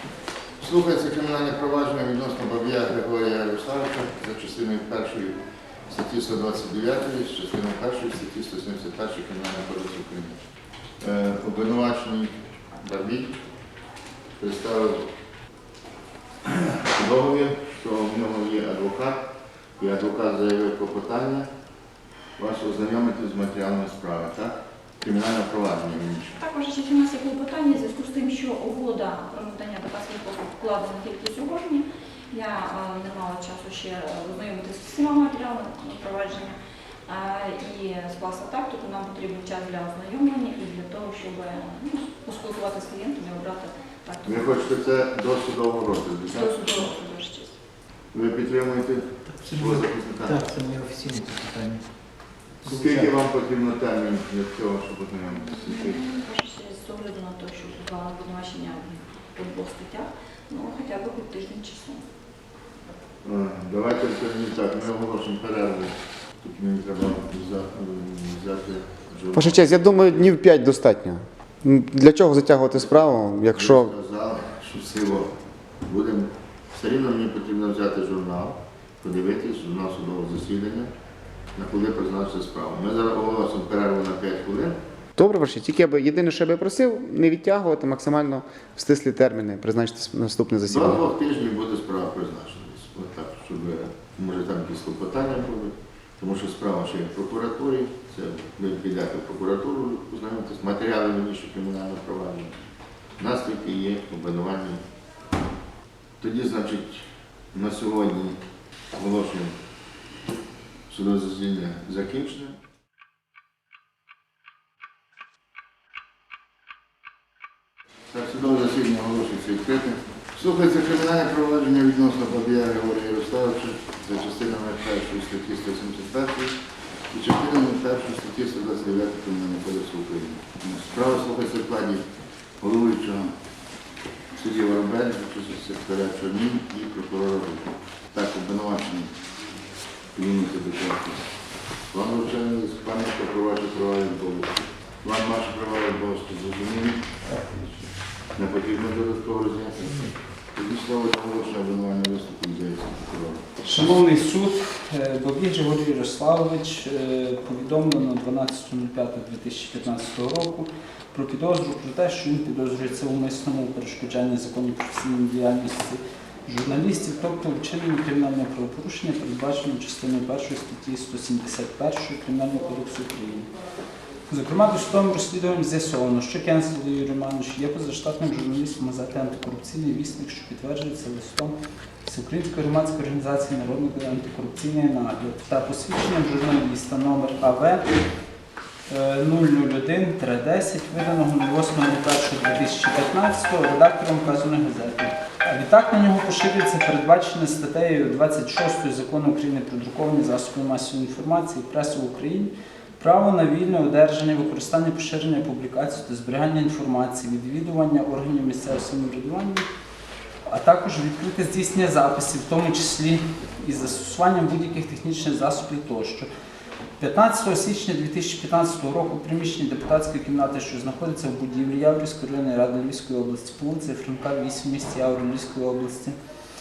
Слухається кримінальне провадження відносно Бабія Григорія Ярославовича за частиною першої статті 129, з частиною першої статті 171 Кримінального кодексу України. Е, Обвинувачений Бабій представив договір, що в нього є адвокат, і адвокат заявив клопотання вас ознайомити з матеріалами справи, так? Кримінальне провадження. Також ще у нас є клопотання в зв'язку з тим, що угода про надання адвокатських послуг вкладена тільки сьогодні. Я е, не мала часу ще ознайомитися з всіма матеріалами провадження е, і скласти так, тобто нам потрібен час для ознайомлення і для того, щоб ну, поспілкуватися з клієнтом і обрати так Ви хочете це до судового розгляду, до судового ж. Ви підтримуєте? Так, це не офіційне питання. Скільки вам потрібно термін для цього, щоб ознайомитися? З огляду на те, що була обвинувачення по двох статтях, ну хоча б хоч тиждень часу. Давайте сьогодні так, ми оголошуємо перерву. Тут мені треба взяти журнал. Ваша честь, я думаю, днів 5 достатньо. Для чого затягувати справу, якщо Ви сказали, що сило будемо. Все рівно мені потрібно взяти журнал, подивитись, журнал судового засідання, на коли призначити справу. Ми зараз оголосимо перерву на 5 хвилин. добре, честь, тільки я би єдине, що я би просив, не відтягувати максимально в стислі терміни, призначити наступне До засідання. двох тижнів буде справа призначена. От так, щоб е, може там якісь клопотання будуть. Тому що справа ще є в прокуратурі. Це ви підете в прокуратуру, познайомитесь, матеріали ще кримінального провадження. У нас тільки є обвинувальні. Тоді, значить, на сьогодні оголошуємо судове засідання закінчене. Так, судове засідання оголошується відкритим. Слухається кримінальне провадження відносно Бабія Григорія Ярославовича за частинами першої статті 171 і частинами першої статті 129 Кримінального кодексу України. Справа слухається в складі головуючого судді Воробель, секретаря Чорнін і прокурора Жука. До часу. Вам вручений пам'ятка про ваші права і. Вам ваші права і зрозуміли? Не потрібно додатково роз'яснення. Тоді слово оголошення обвинувального виступу здається прокурора. Шановний суд, е, Бабій Григорій Ярославович е, повідомлено 12.05.2015 року про підозру про те, що він підозрюється у умисному перешкоджанні законній професійній діяльності журналістів, тобто вчиненні кримінального правопорушення, передбаченого частиною 1 статті 171 Кримінального кодексу України. Зокрема, досудовим розслідуванням з'ясовано, що Кенсел Юрій Романович є позаштатним журналістом газети антикорупційний вісник, що підтверджується листом Всеукраїнської громадської організації Народний антикорупційний нагляд та посвідченням журналіста номер АВ е, 001-10, виданого на 8.01.2015 редактором вказаної газети. Відтак на нього поширюється передбачене статтею 26 закону України про друковані засоби масової інформації і пресу в Україні право на вільне одержання, використання поширення публікацій та зберігання інформації, відвідування органів місцевого самоврядування, а також відкрите здійснення записів, в тому числі із застосуванням будь-яких технічних засобів тощо. 15 січня 2015 року в приміщенні депутатської кімнати, що знаходиться в будівлі Яврівської районної ради Львівської області, по вулиці Франка, 8 в місті Яврів Львівської області,